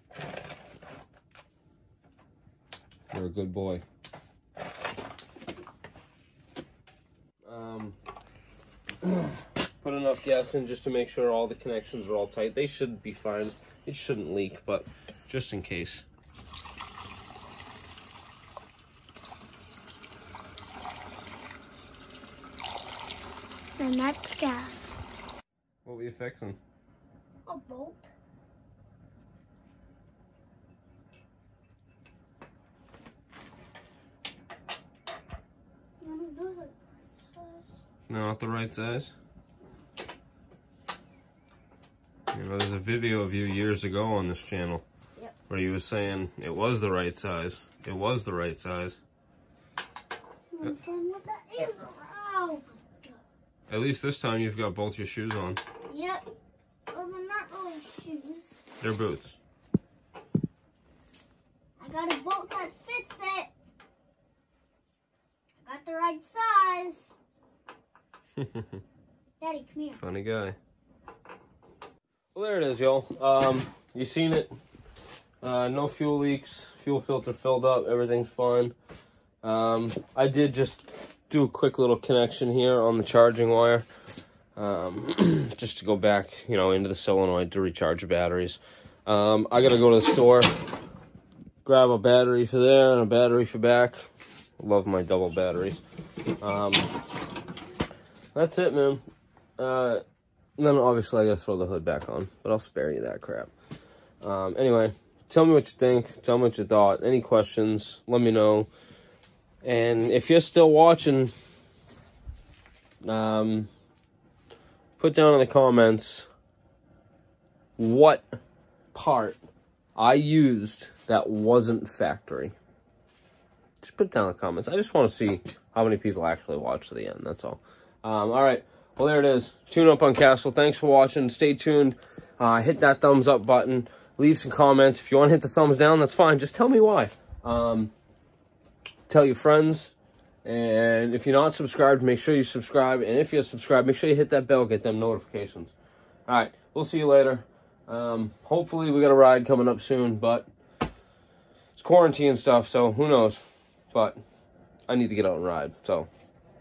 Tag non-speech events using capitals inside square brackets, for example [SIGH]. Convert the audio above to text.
You're a good boy. Um, put enough gas in just to make sure all the connections are all tight. They should be fine. It shouldn't leak, but just in case. And that's gas. What were you fixing? A bolt. None of those are size. Not the right size? You know, there's a video of you years ago on this channel Yep. where you was saying it was the right size. It was the right size. Let me find what that is. Ow. At least this time you've got both your shoes on. Yep. Well, they're not really shoes. They're boots. I got a bolt that fits it. I got the right size. [LAUGHS] Daddy, come here. Funny guy. Well, there it is, y'all. Um, you seen it. Uh, no fuel leaks. Fuel filter filled up. Everything's fine. Um, I did just do a quick little connection here on the charging wire. Um, [CLEARS THROAT] just to go back, you know, into the solenoid to recharge the batteries. Um, I gotta go to the store, grab a battery for there and a battery for back. Love my double batteries. Um, that's it, man. Uh, then obviously I gotta throw the hood back on, but I'll spare you that crap. Um, anyway, tell me what you think. Tell me what you thought. Any questions? Let me know. And if you're still watching, um, put down in the comments what part I used that wasn't factory. Just put down in the comments. I just want to see how many people actually watch to the end. That's all. Um, all right. Well, there it is. Tune up on Castle. Thanks for watching. Stay tuned. Uh, hit that thumbs up button. Leave some comments. If you want to hit the thumbs down, that's fine. Just tell me why. Um, tell your friends. And if you're not subscribed, make sure you subscribe. And if you're subscribed, make sure you hit that bell, get them notifications. All right. We'll see you later. Um, hopefully, we got a ride coming up soon, but it's quarantine and stuff, so who knows. But I need to get out and ride, so